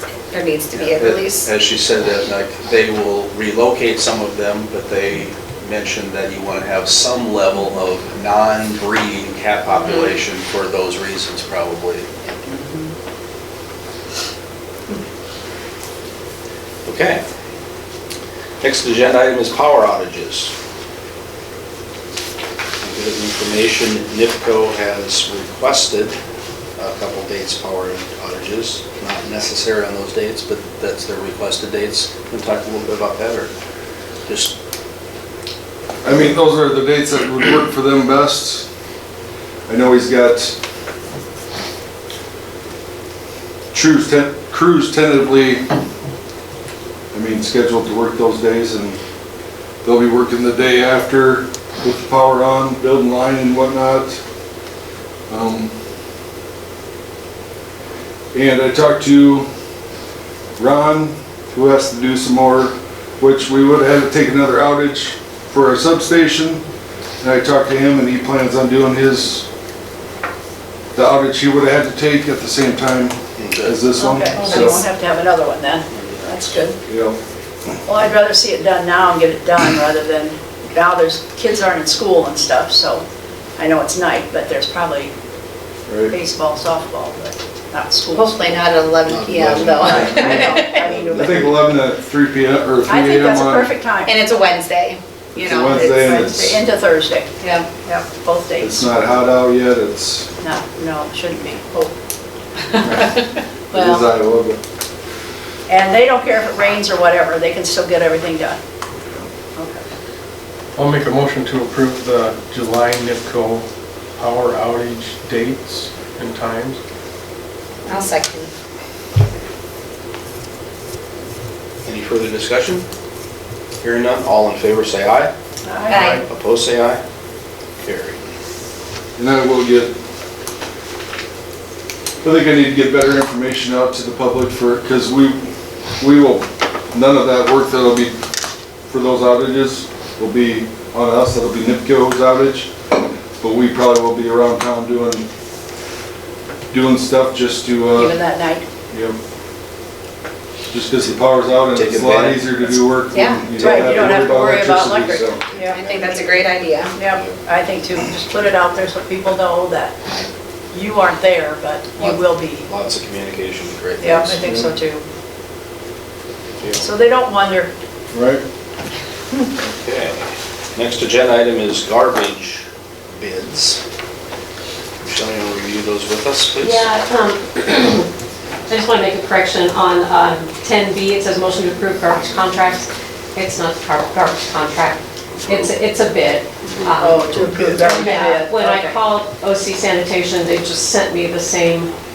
There needs to be a release. As she said, that like, they will relocate some of them, but they mentioned that you want to have some level of non-breeding Mm-hmm. cat population for those reasons probably. Okay. Next agenda item is power outages. A bit of information, NIPCO has requested a couple dates power outages, not necessary on those dates, but that's their requested dates. Can we talk a little bit about that, or just, I mean, those are the dates that would work for them best. I know he's got Cruz ten, Cruz tentatively, I mean, scheduled to work those days and they'll be working the day after with the power on, building line and whatnot. Um, And I talked to Ron, who has to do some more, which we would have had to take another outage for our substation. And I talked to him and he plans on doing his, the outage he would have had to take at the same time as this one. Okay, so you won't So, have to have another one then. That's good. yeah. Well, I'd rather see it done now and get it done rather than, now there's, kids aren't in school and stuff, so I know it's night, but there's probably Right. baseball, softball, but not school. Hopefully not at 11 PM though. I know, And I mean, I think 11 to 3 p.m. or 3 I think a.m. that's a on perfect time. it's a Wednesday, you It's a know. Wednesday and Wednesday into Thursday, Yeah. yeah, both It's days. not hot out yet, it's, it No, no, it shouldn't be. is Well- Iowa, but And they don't care if it rains or whatever, they can still get everything done. Okay. I'll make a motion to approve the July NIPCO power outage dates and times. I'll second. any further discussion? Hearing none, all in favor say aye. Aye. Opposed say aye. Carried. and I will get, I think I need to get better information out to the public for, because we, we will, none of that work that'll be, for those outages, will be on us, that'll be NIPCO's outage, but we probably will be around town doing, doing stuff just to, uh. Even that night. Yep. Just because the power's out and Take it's a lot advantage. easier to do work. Yeah, when That's right, you don't have to worry about electric. electricity, Yeah. I think that's a great idea. Yeah, I think too, just put it out there so people know that you aren't there, but you will be. Lots of communication, great things. Yeah, I think so too. Yeah. So they don't wonder, so, Right? Okay, next agenda item is garbage bids. Michelle, you want to review those with us, please? Yeah, um, I just want to make a correction on um, 10B, it says motion to approve garbage contracts. It's not gar- garbage contract, it's, it's a bid. Um, oh, to approve their Yeah, bid. when I Okay. called OC sanitation, they just sent me the same